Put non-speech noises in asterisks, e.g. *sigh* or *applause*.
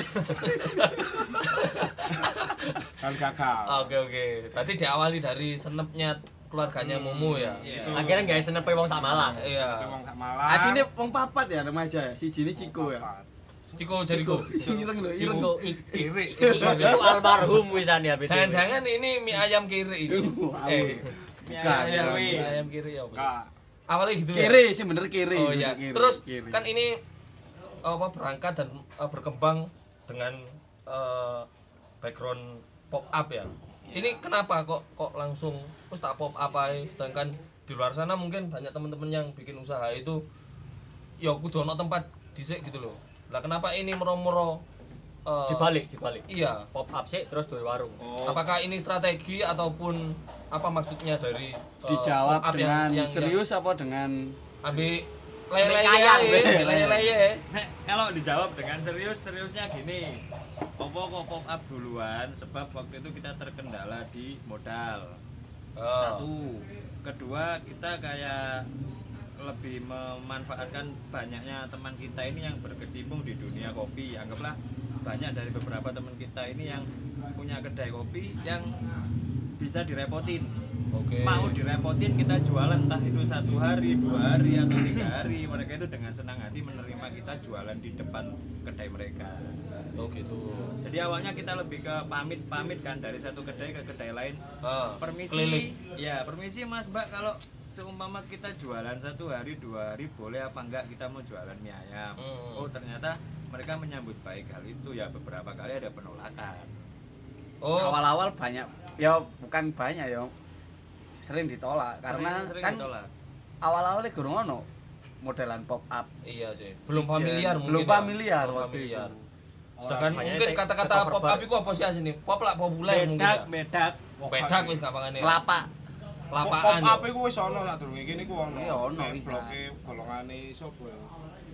dan gagal Ah, Oke, oke. Berarti diawali dari senepnya keluarganya Mumu ya. Iya. Itu. Akhirnya nggak senepe wong sak Malang. Iya. Tapi Hmm, wong gak malang Asine wong papat ya remaja. Siji ini Ciko ya. Ciko Jeriko. Sing ireng lho, ireng. Cingko ik ik Irik. ik- itu almarhum wisan ya BTW. Jangan-jangan ini mie ayam *laughs* kiri ini. Wow. Eh, Bukan, mie ayam, bukan. mie ayam kiri ya. apa? Gak. Awalnya gitu ya. Kiri sih bener kiri. Oh bener iya. kiri, Terus kiri. kan ini apa berangkat dan eh, berkembang dengan eh, background pop up ya. Ini kenapa kok kok langsung terus tak pop up aja sedangkan di luar sana mungkin banyak teman-teman yang bikin usaha itu ya kudu ono tempat dhisik gitu loh. Lah kenapa ini mero-mero eh, Dibalik, dibalik. Iya. Pop up sih terus duwe warung. Oh. Apakah ini strategi ataupun apa maksudnya dari Oh, eh, dijawab pop up yang- dengan yang- yang- serius apa dengan ambil lele kaya, weh. lele Nek, kalau dijawab dengan serius, seriusnya gini. Popo kok pop up duluan sebab waktu itu kita terkendala di modal. Oh. Satu. Kedua, kita kayak lebih memanfaatkan banyaknya teman kita ini yang berkecimpung di dunia kopi. Anggaplah banyak dari beberapa teman kita ini yang punya kedai kopi yang bisa direpotin. Oke. Mau direpotin kita jualan entah itu satu hari, dua hari atau tiga hari. Mereka itu dengan senang hati menerima kita jualan di depan kedai mereka. Oh gitu. Jadi awalnya kita lebih ke pamit-pamit kan dari satu kedai ke kedai lain. Ah, permisi, keliling. ya permisi Mas Mbak kalau seumpama kita jualan satu hari dua hari boleh apa enggak kita mau jualan mie ayam. Hmm. Oh ternyata mereka menyambut baik hal itu ya beberapa kali ada penolakan. Oh, awal-awal banyak ya bukan banyak ya sering ditolak karena Sering- sering kan ditolak. awal-awalnya gurung ono modelan pop up iya sih. Belum familiar mungkin. Belum ya. familiar Belum waktu familiar. itu. Sedangkan Orang mungkin banyak kata-kata take- take pop over up bar. iku apa sih asine? Pop lah populer mungkin. Bedak, ya. bedak. Bedak wis kapangane. *laughs* lapak Lapaan. Pop up iku wis ono sak durunge kene iku ono. Iya, ono, Nek bisa. bloke golongane sapa ya?